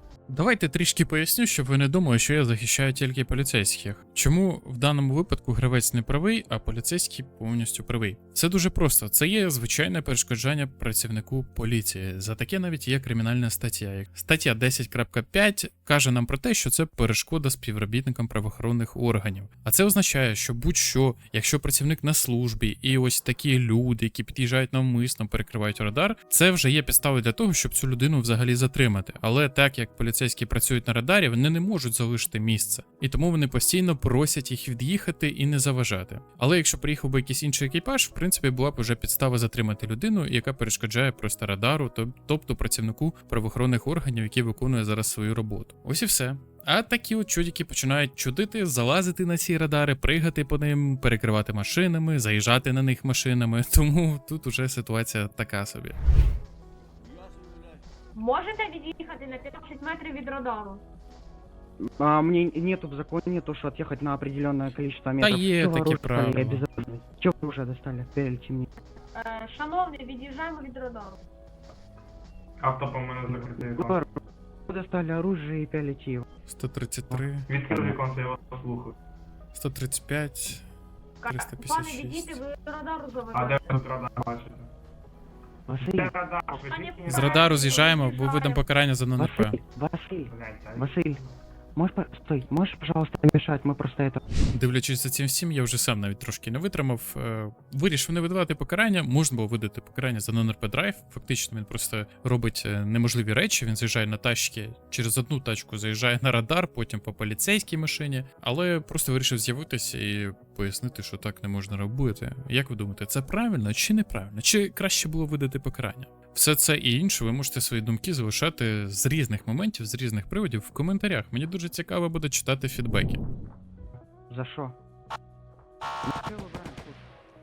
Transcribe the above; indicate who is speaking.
Speaker 1: Давайте трішки поясню, щоб ви не думали, що я захищаю тільки поліцейських. Чому в даному випадку гравець не правий, а поліцейський повністю правий? Це дуже просто. Це є звичайне перешкоджання працівнику поліції. За таке навіть є кримінальна стаття. Стаття 10.5 каже нам про те, що це перешкода співробітникам правоохоронних органів. А це означає, що будь-що, якщо працівник на службі і ось такі люди, які під'їжджають навмисно, перекривають радар, це вже є підставою для того, щоб цю людину взагалі затримати. Але так як поліцейські працюють на радарі, вони не можуть залишити місце, і тому вони постійно просять їх від'їхати і не заважати. Але якщо приїхав би якийсь інший екіпаж, в принципі, була б вже підстава затримати людину, яка перешкоджає просто радару, тобто працівнику правоохоронних органів, який виконує зараз свою роботу. Ось і все. А такі от чудики починають чудити, залазити на ці радари, пригати по ним, перекривати машинами, заїжджати на них машинами. Тому тут уже ситуація така собі.
Speaker 2: Можете від'їхати на 15 метрів від радару?
Speaker 3: А, мне нету в законе то, что отъехать на определенное количество метров.
Speaker 1: є
Speaker 3: Чего
Speaker 1: вы
Speaker 3: такі
Speaker 1: правила.
Speaker 3: блядь, обязательно? Чего уже достали? Перельте мне.
Speaker 2: Е, шановний, від'їжджаємо від радару.
Speaker 4: Авто, по-моєму, закрите віконце.
Speaker 3: Вы достали оружие и пялите его.
Speaker 1: 133,
Speaker 4: Відкрив віконце, я вас послухаю.
Speaker 1: 135, Ка-
Speaker 2: Пане,
Speaker 1: 356.
Speaker 2: відійте, ви радару заведете.
Speaker 4: А де ви радар бачите?
Speaker 3: Василь.
Speaker 1: З радару з'їжджаємо, бо видам покарання за ННП.
Speaker 3: Василь, Василь, Василь. Можешь, по- стой, можешь, пожалуйста, не мешать, мы просто это...
Speaker 1: Дивлячись за цим всім, я вже сам навіть трошки не витримав. Е, Вирішив не видавати покарання. Можна було видати покарання за non-RP драйв. Фактично він просто робить е, неможливі речі. Він заїжджає на тачки через одну тачку, заїжджає на радар, потім по поліцейській машині. Але просто вирішив з'явитися і пояснити, що так не можна робити. Як ви думаєте, це правильно чи неправильно? Чи краще було видати покарання? Все це і інше ви можете свої думки залишати з різних моментів, з різних приводів в коментарях. Мені дуже цікаво буде читати фідбеки.
Speaker 3: За слушай.